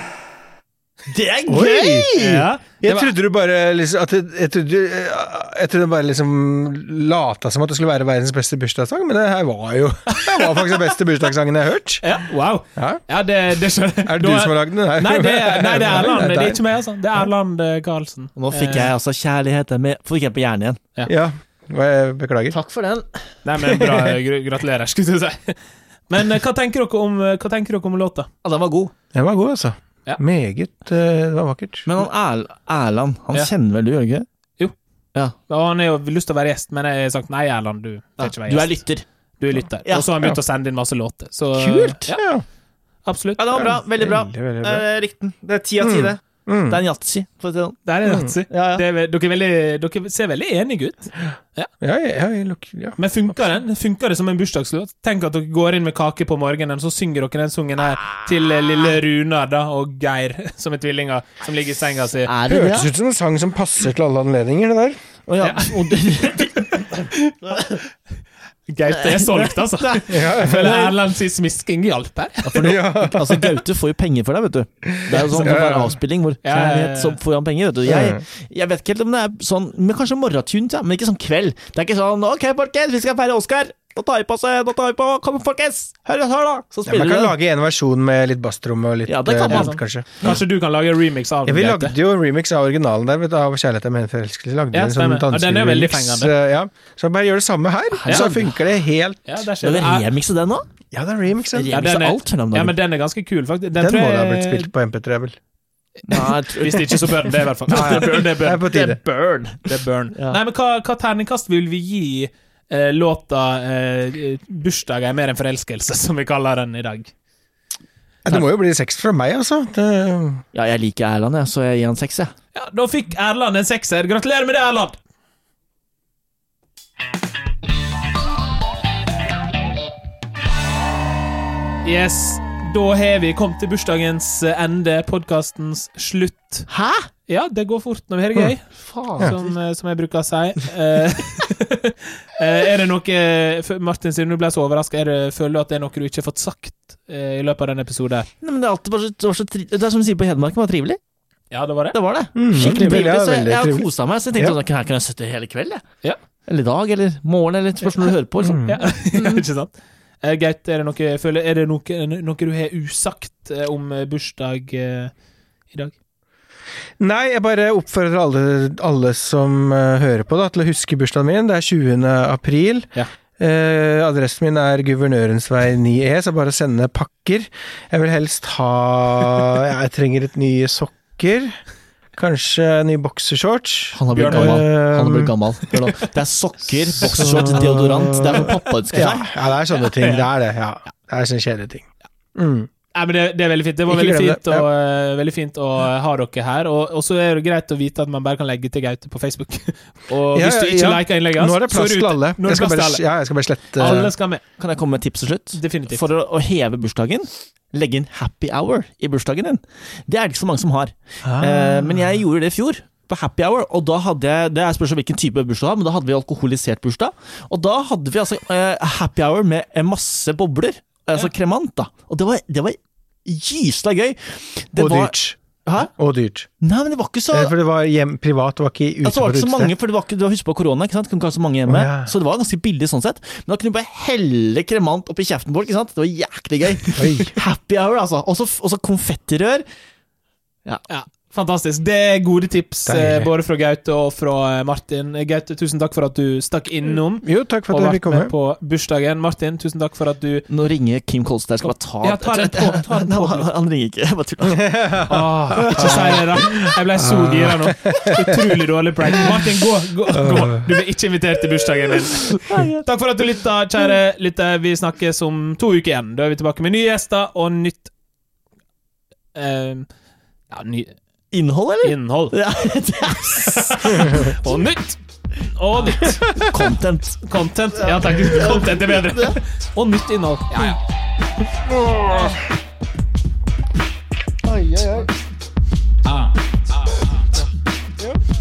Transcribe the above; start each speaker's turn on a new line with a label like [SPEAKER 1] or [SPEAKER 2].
[SPEAKER 1] Det er
[SPEAKER 2] Oi!
[SPEAKER 1] gøy!
[SPEAKER 3] Ja.
[SPEAKER 2] Jeg trodde du bare liksom, at det, jeg, trodde, jeg trodde bare liksom lata som at det skulle være verdens beste bursdagssang, men det her var jo Det var faktisk den beste bursdagssangen jeg har hørt.
[SPEAKER 3] Ja, wow.
[SPEAKER 2] Ja.
[SPEAKER 3] Ja, det, det skjønner jeg.
[SPEAKER 2] Er det du
[SPEAKER 3] Da-
[SPEAKER 2] som har lagd den?
[SPEAKER 3] Nei, det er, nei, det er Erland. Det
[SPEAKER 2] deg.
[SPEAKER 3] er ikke meg, altså. Det er Erland eh, Karlsen.
[SPEAKER 1] Nå fikk jeg altså kjærlighet med Fikk jeg på hjernen igjen.
[SPEAKER 2] Ja, hva- jeg beklager.
[SPEAKER 1] Takk for den.
[SPEAKER 3] Nei, men bra. gr- Gratulerer, skulle jeg si. Men eh, hva tenker dere om, eh, hva tenker dere om låta?
[SPEAKER 1] Ja, den var god.
[SPEAKER 2] Den var god, altså.
[SPEAKER 3] Ja.
[SPEAKER 2] Meget. eh, Det var vakkert.
[SPEAKER 1] Men han Erl Erland, han
[SPEAKER 3] Ja.
[SPEAKER 1] kjenner vel du, gjør du ikke?
[SPEAKER 3] Og han har jo lyst til å være gjest, men jeg har sagt nei, Erland, du får ikke være
[SPEAKER 1] Du
[SPEAKER 3] gjest.
[SPEAKER 1] er lytter.
[SPEAKER 3] Du er lytter.
[SPEAKER 1] Ja.
[SPEAKER 3] Og så har han begynt å sende inn masse låter. Så,
[SPEAKER 1] Kult!
[SPEAKER 3] Ja,
[SPEAKER 2] Ja.
[SPEAKER 3] absolutt.
[SPEAKER 1] Ja, det var bra. Veldig bra.
[SPEAKER 2] Veldig, veldig bra.
[SPEAKER 1] Eh, Riktig. Det er ti av ti, det.
[SPEAKER 2] Mm.
[SPEAKER 1] Det er en yatzy, for å si det sånn.
[SPEAKER 3] Det er en nazi.
[SPEAKER 1] Ja, ja.
[SPEAKER 3] Det er, ve- dere, er veldig, dere ser veldig enige ut.
[SPEAKER 2] Ja, ja, ja, jeg luk- ja.
[SPEAKER 3] Men funker den? Funker det som en bursdagslåt? Tenk at dere går inn med kake på morgenen, så synger dere den sungen her til eh,
[SPEAKER 1] Ah.
[SPEAKER 3] lille Runar da, og Geir, som er tvillinger, som ligger i senga si.
[SPEAKER 1] Er det
[SPEAKER 2] Hørtes
[SPEAKER 1] det?
[SPEAKER 2] ut som en sang som passer til alle anledninger, det der.
[SPEAKER 1] Å, ja. Og det-
[SPEAKER 3] Gaute er solgt, altså. Jeg føler Erland sin smisking hjalp her.
[SPEAKER 2] Ja.
[SPEAKER 1] altså, Gaute får jo penger for deg, vet du. Det er jo sånn
[SPEAKER 2] Ja, ja.
[SPEAKER 1] hver avspilling hvor
[SPEAKER 3] Ja, ja, ja.
[SPEAKER 1] kjærlighet, så får han penger, vet du. Jeg, jeg vet ikke helt om det er sånn Men kanskje morgentunes, ja. Men ikke sånn kveld. Det er ikke sånn Ok, folkens, vi skal feire Oscar. Nå tar vi på seg Nå tar vi på Kom, folkens! Hør, hør, da! Så
[SPEAKER 2] Ja, man
[SPEAKER 1] spiller
[SPEAKER 2] kan
[SPEAKER 1] du den.
[SPEAKER 2] lage en versjon med litt basstromme og litt
[SPEAKER 1] Ja, det kan
[SPEAKER 2] eh,
[SPEAKER 1] man.
[SPEAKER 2] rent, kanskje.
[SPEAKER 3] Kanskje du kan lage remix av
[SPEAKER 2] Ja,
[SPEAKER 3] den,
[SPEAKER 2] vi
[SPEAKER 3] Gaute?
[SPEAKER 2] lagde jo en remix av originalen der, vet du, av 'Kjærlighet er med en forelskelse'. Lagde
[SPEAKER 3] Ja,
[SPEAKER 2] en sånn
[SPEAKER 3] stemmer. Ja, den er veldig
[SPEAKER 2] danskeremix.
[SPEAKER 3] fengende.
[SPEAKER 2] eh, Ja. Så bare gjør det samme her,
[SPEAKER 3] Ja.
[SPEAKER 2] så funker det helt
[SPEAKER 3] Ja, der
[SPEAKER 1] Skal
[SPEAKER 3] skjer
[SPEAKER 1] vi
[SPEAKER 3] det. Er-
[SPEAKER 1] remikse den nå?
[SPEAKER 2] Ja, det er remix, ja.
[SPEAKER 1] Remix
[SPEAKER 3] Ja, den
[SPEAKER 1] av
[SPEAKER 3] er-
[SPEAKER 1] alt, hører
[SPEAKER 3] Ja,
[SPEAKER 1] jeg om
[SPEAKER 3] men den er ganske kul, faktisk. Den,
[SPEAKER 2] Den
[SPEAKER 3] tror
[SPEAKER 2] må
[SPEAKER 3] jeg...
[SPEAKER 2] da ha blitt spilt på MP3, vel.
[SPEAKER 1] dagen.
[SPEAKER 3] Hvis ikke, så bør den det, i hvert fall. Det er burn, det er
[SPEAKER 2] Det er
[SPEAKER 3] burn.
[SPEAKER 2] på tide.
[SPEAKER 1] Burn.
[SPEAKER 3] Det er burn.
[SPEAKER 1] Ja.
[SPEAKER 3] Nei, men hva, hva terningkast vil vi gi eh, låta eh, 'Bursdag er mer enn forelskelse', som vi kaller den i dag?
[SPEAKER 2] Ja, det må jo bli seks fra meg, altså. Det
[SPEAKER 1] Ja, jeg liker Erland, jeg, så jeg gir han seks, jeg.
[SPEAKER 3] Ja, Da fikk Erland en sekser. Gratulerer med det, Erland! Yes, da har vi kommet til bursdagens eh, ende, podkastens slutt.
[SPEAKER 1] Hæ?
[SPEAKER 3] Ja, det går fort når vi har det gøy,
[SPEAKER 1] Faen.
[SPEAKER 3] som, som jeg bruker å si. Eh, eh, er det noe eh, Martin, siden du ble så overraska, føler du at det er noe du ikke har fått sagt eh, i løpet av denne episoden? her?
[SPEAKER 1] Nei, men det er alltid bare så, det var så tri Det er som de sier på Hedmark, det var trivelig.
[SPEAKER 3] Ja, det var det?
[SPEAKER 1] Det var det.
[SPEAKER 2] Mm,
[SPEAKER 1] Skikkelig
[SPEAKER 2] trivelig,
[SPEAKER 1] trivelig.
[SPEAKER 2] ja,
[SPEAKER 1] Så jeg,
[SPEAKER 2] veldig
[SPEAKER 1] jeg har
[SPEAKER 2] trivelig.
[SPEAKER 1] kosa meg, så jeg tenkte
[SPEAKER 2] Ja.
[SPEAKER 1] sånn, her kan jeg sitte hele kveld, jeg.
[SPEAKER 3] Ja.
[SPEAKER 1] Eller i dag, eller morgen, eller spørs når du hører på.
[SPEAKER 2] Mm.
[SPEAKER 3] Mm.
[SPEAKER 1] Liksom.
[SPEAKER 3] Ja, ikke sant? Eh, Gaute, er det noe, jeg føler, er det noe, noe du har usagt eh, om eh, bursdag eh, i dag?
[SPEAKER 2] Nei, jeg bare oppfordrer alle, alle som eh, hører på da, til å huske bursdagen min. Det er 20. april.
[SPEAKER 3] Ja.
[SPEAKER 2] Eh, adressen min er Guvernørens vei 9E, så bare sende pakker. Jeg vil helst ha ja, Jeg trenger et nye sokker. Kanskje nye boksershorts.
[SPEAKER 1] Han har blitt
[SPEAKER 3] Bjørn,
[SPEAKER 1] gammel. Han har blitt
[SPEAKER 2] eh,
[SPEAKER 1] gammel. Hør nå. Det er sokker, boksershorts, deodorant. Det er sånn pappa ønsker
[SPEAKER 2] Ja,
[SPEAKER 1] seg.
[SPEAKER 2] ja, det er sånne ting. Det er det. Ja. Det er sånne kjedelige ting. Mm.
[SPEAKER 3] Nei, men det, det er veldig fint. Det var
[SPEAKER 2] Ikke
[SPEAKER 3] veldig
[SPEAKER 2] glem
[SPEAKER 3] fint,
[SPEAKER 2] det, ja.
[SPEAKER 3] å, eh, veldig fint å eh, ha dere her. Og og så er det greit å vite at man bare kan legge til Gaute på Facebook. Og
[SPEAKER 2] Ja,
[SPEAKER 3] hvis du
[SPEAKER 2] ja,
[SPEAKER 3] ikke
[SPEAKER 2] ja.
[SPEAKER 3] liker innlegget hans,
[SPEAKER 2] Nå er det plass
[SPEAKER 3] så
[SPEAKER 2] til
[SPEAKER 3] ute.
[SPEAKER 2] alle.
[SPEAKER 3] Nå er
[SPEAKER 2] Jeg
[SPEAKER 3] det
[SPEAKER 2] skal
[SPEAKER 3] plass
[SPEAKER 2] bare,
[SPEAKER 3] til alle.
[SPEAKER 2] ja, jeg skal bare slette
[SPEAKER 3] Alle skal med.
[SPEAKER 1] Kan jeg komme med et tips til slutt?
[SPEAKER 3] Definitivt.
[SPEAKER 1] For å, å heve bursdagen, legge inn happy hour i bursdagen din. Det er det ikke så mange som har.
[SPEAKER 2] Ah.
[SPEAKER 1] Eh, men jeg gjorde det i fjor, på happy hour, og da hadde jeg Det er spørsmål hvilken type bursdag du har, men da hadde vi alkoholisert bursdag. Og da hadde vi altså eh, happy hour med eh, masse bobler, altså kremant, da. Og det var, det var gysla gøy. Det
[SPEAKER 2] Og
[SPEAKER 1] var-
[SPEAKER 2] dyrt.
[SPEAKER 1] Hæ?
[SPEAKER 2] Og dyrt.
[SPEAKER 1] Nei, men det var ikke så
[SPEAKER 2] Eh, For det var hjem, privat, det var ikke ute
[SPEAKER 1] Altså, det var
[SPEAKER 2] på
[SPEAKER 1] ikke så
[SPEAKER 2] utested.
[SPEAKER 1] mange, for det var ikke, du har husket på korona, ikke sant? kunne ikke ha så mange hjemme.
[SPEAKER 2] Å, ja.
[SPEAKER 1] Så det var ganske billig sånn sett. Men da kunne du bare helle kremant oppi kjeften på folk, ikke sant? Det var jæklig
[SPEAKER 2] Oi.
[SPEAKER 1] gøy. Happy hour, altså. Og så- Og så konfettirør.
[SPEAKER 3] Ja, fantastisk. Det er gode tips eh,
[SPEAKER 2] Deilig.
[SPEAKER 3] både fra Gaute og fra eh, Martin. Gaute, tusen takk for at du stakk innom.
[SPEAKER 2] Jo, takk for
[SPEAKER 3] Og
[SPEAKER 2] at jeg
[SPEAKER 3] vært
[SPEAKER 2] fikk komme.
[SPEAKER 3] med på bursdagen. Martin, tusen takk for at du
[SPEAKER 1] Nå ringer Kim Kolstad, jeg skal bare ta
[SPEAKER 3] Ja, ta den på, ta den på.
[SPEAKER 1] Nei, han, han ringer ikke, jeg bare tuller.
[SPEAKER 3] Åh, ikke si det, da. Jeg ble så gira nå. Utrolig dårlig prank. Martin, gå, gå, gå. Du ble ikke invitert til bursdagen min. Takk for at du lytta, kjære lytter. Vi snakkes om to uker igjen. Da er vi tilbake med nye gjester og nytt eh, Ja, ny
[SPEAKER 1] Innhold, eller?
[SPEAKER 3] innhold.
[SPEAKER 1] Ja, det
[SPEAKER 3] Og nytt! Og nytt
[SPEAKER 1] er content.
[SPEAKER 3] content. Ja takk, content er bedre. Og nytt innhold. Ja, ja.